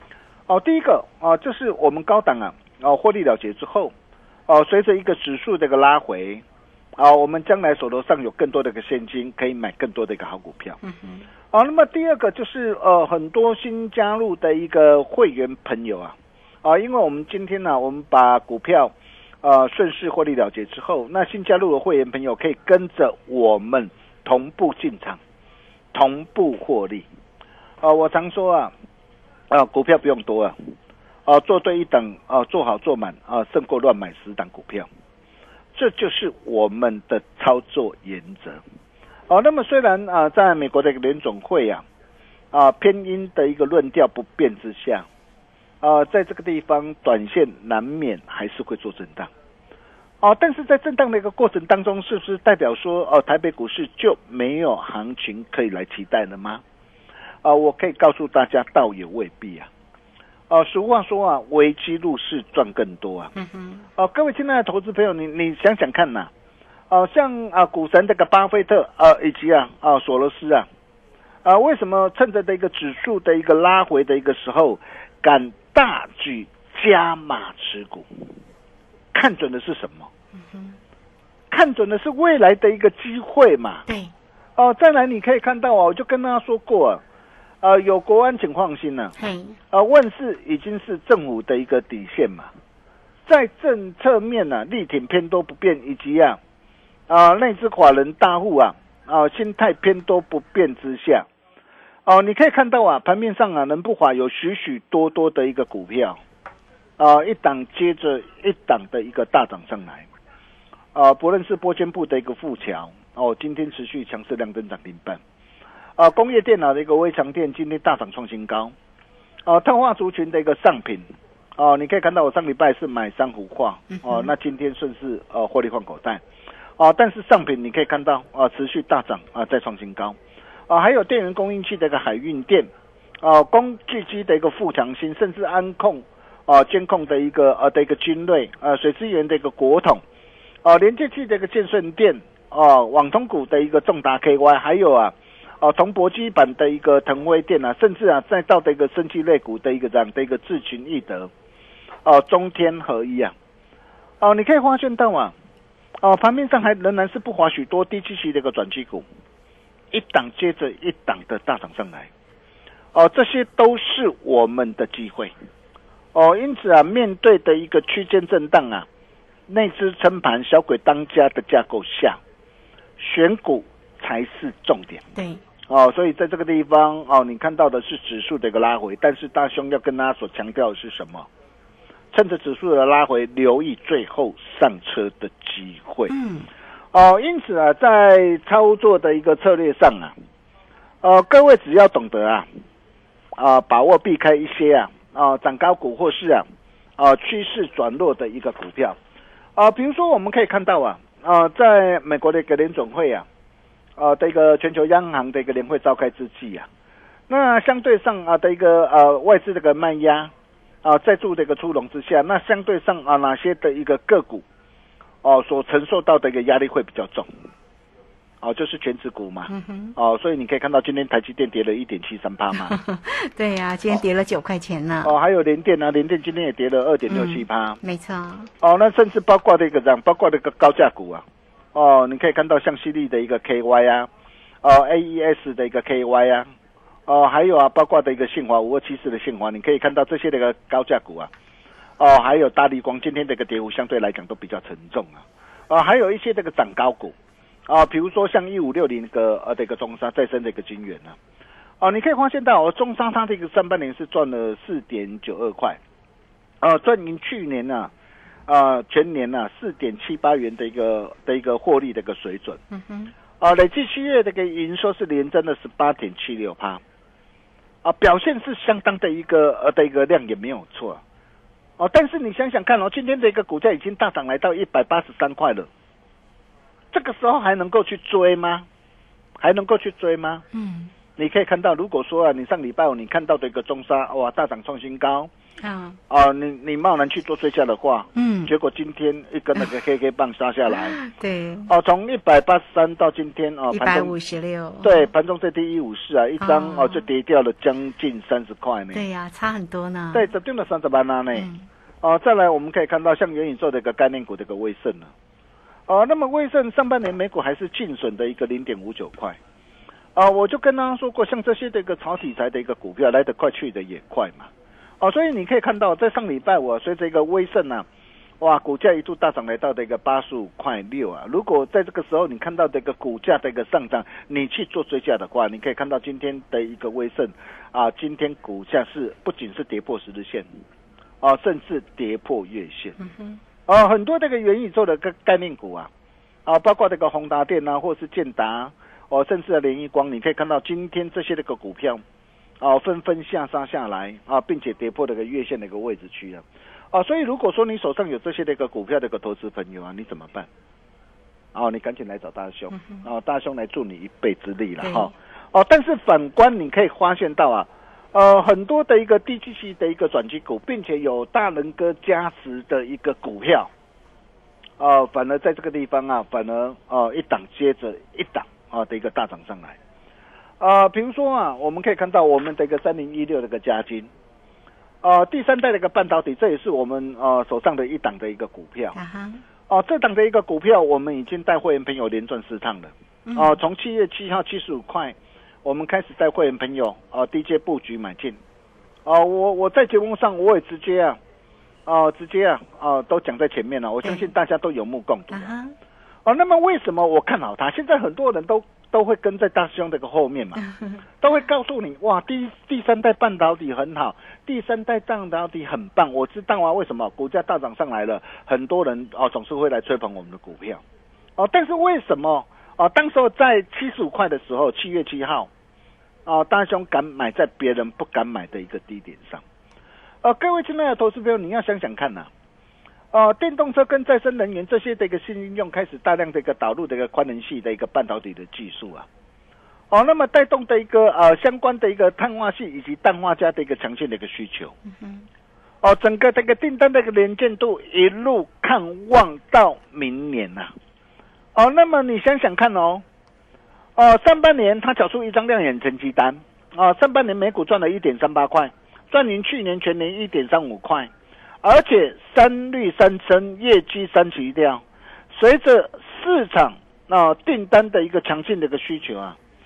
哦，第一个啊，就是我们高档啊哦获利了结之后，哦、随着一个指数的一个拉回啊，我们将来手头上有更多的一个现金，可以买更多的一个好股票。嗯哼，哦，那么第二个就是呃，很多新加入的一个会员朋友啊，啊，因为我们今天呢、我们把股票呃顺势获利了结之后，那新加入的会员朋友可以跟着我们同步进场，同步获利。啊，我常说啊，啊，股票不用多啊，啊，做对一档啊，做好做满啊，胜过乱买十档股票，这就是我们的操作原则。哦，那么虽然啊，在美国的联总会啊，啊偏鹰的一个论调不变之下，啊，在这个地方短线难免还是会做震荡。哦，但是在震荡的一个过程当中，是不是代表说哦，台北股市就没有行情可以来期待了吗？啊，我可以告诉大家，倒也未必啊。哦、俗话说啊，危机入市赚更多啊。嗯哼，哦，各位亲爱的投资朋友，你你想想看呐、哦、像啊股神这个巴菲特啊，以及啊啊索罗斯啊，啊为什么趁着的一个指数的一个拉回的一个时候，敢大举加码持股？看准的是什么？看准的是未来的一个机会嘛。对，哦，再来你可以看到啊，我就跟大家说过啊，呃，有国安请放心呐、嘿，啊，问世已经是政府的一个底线嘛，在政策面呢、力挺偏多不变，以及啊啊内资寡人大户啊啊心态偏多不变之下，哦、你可以看到啊，盘面上啊，能不法有许许多多的一个股票啊，一档接着一档的一个大涨上来，啊，不论是波间部的一个富桥哦，今天持续强势量增涨停板。啊，工业电脑的一个微强电今天大涨创新高，哦、特化族群的一个上品，哦、你可以看到我上礼拜是买珊瑚化，哦、那今天顺势呃获利换口袋，哦、但是上品你可以看到啊、持续大涨啊、再创新高，啊、还有电源供应器的一个海运电，啊、工具机的一个富强新，甚至安控啊、监控的一个呃的一个军锐，啊水资源的一个国统，哦、连接器的一个建顺电，哦、网通股的一个重达 KY，还有啊。哦，从搏击板的一个腾威电啊，甚至啊，再到的一个升级类股的一个这样的一个智群易德，哦，中天合一啊，哦，你可以发现到啊，哦，盘面上还仍然是不乏许多低基期的一个转机股，一档接着一档的大涨上来，哦，这些都是我们的机会，哦，因此啊，面对的一个区间震荡啊，内资撑盘、小鬼当家的架构下，选股才是重点。对，哦，所以在这个地方哦，你看到的是指数的一个拉回，但是大兄要跟大家所强调的是什么？趁着指数的拉回，留意最后上车的机会。嗯，哦，因此啊，在操作的一个策略上啊，呃，各位只要懂得啊，啊、把握避开一些啊，啊、涨高股或是啊，啊、趋势转弱的一个股票，啊、比如说我们可以看到啊，啊、在美国的一个联总会啊，啊、的一个全球央行的一个联会召开之际啊，那相对上啊的一个呃外资这个卖压啊，在助的一个出笼之下，那相对上啊哪些的一个个股哦所承受到的一个压力会比较重？哦，哦，就是全指股嘛，哦，所以你可以看到今天台积电跌了一点七三八嘛，对呀、今天跌了九块钱呢。哦，还有联电啊，联电今天也跌了二点六七趴，没错，哦，那甚至包括这个这样，包括这个高价股啊，哦，你可以看到像犀利的一个 KY 啊，哦，AES 的一个 KY 啊，哦，还有啊，包括的一个信华五二七四的信华，你可以看到这些的一个高价股啊，哦，还有大力光今天的一个跌幅相对来讲都比较沉重啊，啊，还有一些这个涨高股啊，比如说像一五六零个呃这个中沙再生的一个金元啊，哦，你可以发现到哦，中沙它这个上半年是赚了四点九二块，呃，赚赢去年呢、啊，全年呢四点七八元的一个的一个获利的一个水准，嗯哼，啊，累计七月的一个营收是连增了十八点七六趴，啊，表现是相当的一个呃的一个量也没有错，哦，但是你想想看哦，今天的一个股价已经大涨来到一百八十三块了，这个时候还能够去追吗？还能够去追吗？嗯，你可以看到，如果说啊，你上礼拜五你看到的一个中沙哇大涨创新高啊，啊，你你贸然去做追加的话，嗯，结果今天一根那个 K K 棒杀下来，对，哦，从一百八十三到今天哦，一百五十六，对，盘中最低一五四啊，一张哦哦就跌掉了将近三十块呢。对呀、差很多呢。对，这定了三十八呢。嗯，哦，再来我们可以看到像元宇宙的一个概念股的一个威盛呢。哦，那么威盛上半年每股还是净损的一个零点五九块。啊，我就跟大家说过，像这些的一个炒题材的一个股票来得快去的也快嘛。哦，所以你可以看到，在上礼拜我随着一个威盛啊，哇，股价一度大涨来到的一个八十五块六啊。如果在这个时候你看到这个股价的一个上涨，你去做追加的话，你可以看到今天的一个威盛啊，今天股价是不仅是跌破十日线，啊，甚至跌破月线。嗯哼，啊，很多这个元宇宙的概概念股啊，啊，包括这个宏达电啊，或是建达，哦，甚至的联益光，你可以看到今天这些这个股票，啊，纷纷下杀下来啊，并且跌破这个月线的一个位置区啊，啊，所以如果说你手上有这些的一个股票的一个投资朋友啊，你怎么办？哦，你赶紧来找大兄，哦，大兄来助你一臂之力了哈。哦，但是反观你可以发现到啊，呃，很多的一个低基期的一个转机股，并且有大人哥加持的一个股票，呃，反而在这个地方啊，反而呃一档接着一档啊的一个大涨上来。啊，比如说啊，我们可以看到我们的一个三零一六的一个加金，呃，第三代的一个半导体，这也是我们呃手上的一档的一个股票。啊哈，哦，这档的一个股票，我们已经带会员朋友连赚四趟了。嗯哦，从七月七号七十五块，我们开始带会员朋友啊低阶布局买进。哦，我我在节目上我也直接啊，哦直接啊，哦都讲在前面了，我相信大家都有目共睹啊。哈，哦，那么为什么我看好它？现在很多人都都会跟在大师兄这个后面嘛，都会告诉你哇，第第三代半导体很好，第三代半导体很棒。我知道啊，为什么股价大涨上来了，很多人哦总是会来吹捧我们的股票。哦，但是为什么哦？当时候在七十五块的时候，七月七号，哦，大兄敢买在别人不敢买的一个低点上。呃，各位亲爱的投资朋友，你要想想看呐、呃，电动车跟再生能源这些的一个新应用开始大量的一个导入的一个宽能系的一个半导体的技术啊，哦，那么带动的一个呃相关的一个碳化系以及氮化镓的一个强劲的一个需求，哦，整个这个订单的一个连见度一路看望到明年呐、哦，那么你想想看哦，哦，上半年它缴出一张亮眼成绩单，啊、上半年每股赚了一点三八块，赚赢去年全年一点三五块，而且三率三升，业绩三起调，随着市场啊、订单的一个强劲的一个需求啊，